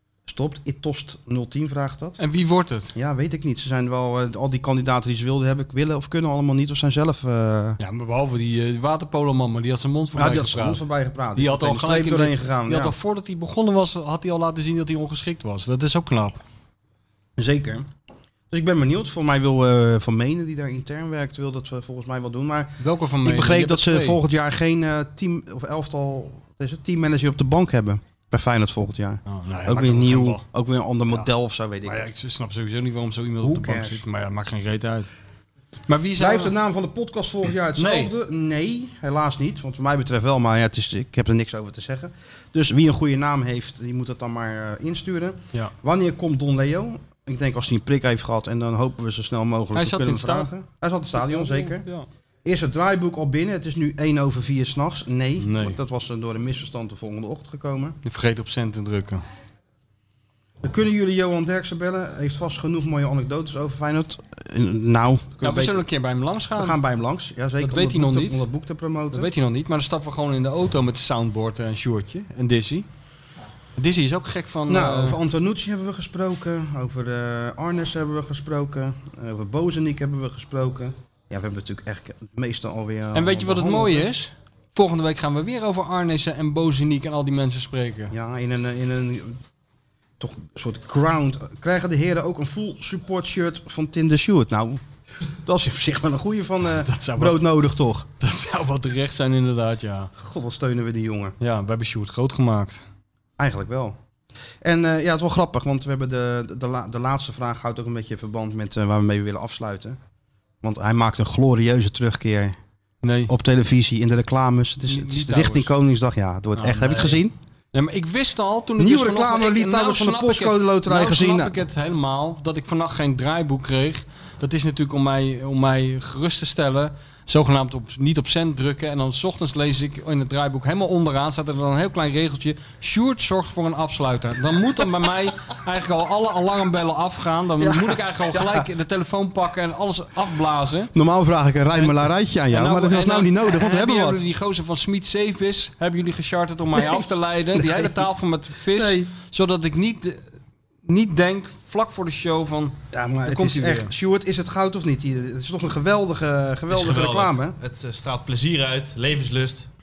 stopt. Itost 010 vraagt dat. En wie wordt het? Ja, weet ik niet. Ze zijn wel eh, al die kandidaten die ze wilden hebben, willen of kunnen allemaal niet, of zijn zelf. eh ja, Ja, maar behalve die eh, die waterpoloman, maar die had zijn mond voorbij die had ze gepraat. ons voorbij gepraat. Dus Die had al Meteen de gelijk in streep de- doorheen gegaan. Die Ja. had al voordat hij begonnen was, had hij al laten zien dat hij ongeschikt was. Dat is ook knap. Zeker. Dus ik ben benieuwd. Voor mij wil eh, Van Menen, die daar intern werkt, wil dat we volgens mij wel doen. Maar Welke van mij? ik begreep dat ze volgend jaar geen eh, team of elftal, wat is het, teammanager op de bank hebben. Bij Feyenoord volgend jaar. Oh, nou ook weer nieuw, ook weer een ander model of zo, weet ik. Maar ja, ik snap sowieso niet waarom zo iemand Who op de bank cares? zit. Maar ja, maakt geen reet uit. Maar wie zijn Blijft de we? naam van de podcast volgend jaar hetzelfde? Nee. helaas niet. Want wat mij betreft wel, maar ja, het is, ik heb er niks over te zeggen. Dus wie een goede naam heeft, die moet dat dan maar eh, insturen. Ja. Wanneer komt Don Leo? Ik denk als hij een prik heeft gehad en dan hopen we zo snel mogelijk Hij te zat kunnen in het vragen. Hij zat in het stadion, zeker. Ja. Is het draaiboek al binnen? Het is nu 1 over 4 s'nachts. Nee, Nee. want dat was eh, door een misverstand de volgende ochtend gekomen. Je vergeet op cent te drukken. Dan kunnen jullie Johan Derksen bellen. Heeft vast genoeg mooie anekdotes over Feyenoord. Eh, nou, Nou, we zullen een keer bij hem langs gaan. we gaan bij hem langs. Ja, zeker Dat om weet hij nog boek te- niet. om dat boek te promoten. Dat weet hij nog niet, maar dan stappen we gewoon in de auto met soundboard en shortje. En Dizzy. Dizzy is ook gek van... Nou, eh, over Antonucci hebben we gesproken. Over eh Arnes hebben we gesproken. eh, Over Bozenik hebben we gesproken. Ja, we hebben natuurlijk echt het meeste alweer. en weet je wat het behandeld, mooie hè? is? Volgende week gaan we weer over Arnissen en Bozeniek en al die mensen spreken. Ja, in een, in een toch een soort ground. Krijgen de heren ook een full support shirt van Tinder Stewart? Nou, dat is op zich wel een goede van eh, Dat zou brood wat- nodig, toch? Dat zou wel terecht zijn inderdaad, ja. God, wat steunen we die jongen. Ja, we hebben Sjoerd groot gemaakt. Eigenlijk wel. En eh, ja, het is wel grappig, want we hebben de, de, de, la- de laatste vraag houdt ook een beetje verband met eh, waar we mee willen afsluiten. Want hij maakt een glorieuze terugkeer Nee. op televisie, in de reclames. Het is, Niet- het is niet richting trouwens. Koningsdag, ja. Het wordt Ah, echt. Heb je het nee. gezien? Nee, maar ik wist al toen ik Nieuwe dus vanaf- reclame, ik- liet en trouwens van de snap ik het. postcode loterij nou gezien. snap ik het helemaal. Dat ik vannacht geen draaiboek kreeg. Dat is natuurlijk om mij, om mij gerust te stellen. Zogenaamd op, niet op cent drukken. En dan 's ochtends lees ik in het draaiboek helemaal onderaan... staat er dan een heel klein regeltje. Sjoerd zorgt voor een afsluiter. Dan moet dan bij mij eigenlijk al alle alarmbellen afgaan. Dan moet ik eigenlijk al gelijk de telefoon pakken en alles afblazen. Normaal vraag ik een rijmelarijtje aan jou, En maar dat was en nou niet nodig, want we hebben jullie wat. die gozer van Smit Zeevis, hebben jullie gecharterd om mij af te leiden? Die hele tafel met vis, Nee. zodat ik niet, eh, niet denk, vlak voor de show, van... Ja, maar het komt is hij echt... weer. Stuart, is het goud of niet? Hier, Het is toch een geweldige, Het is geweldige geweldig. reclame. Het eh, straalt plezier uit, levenslust.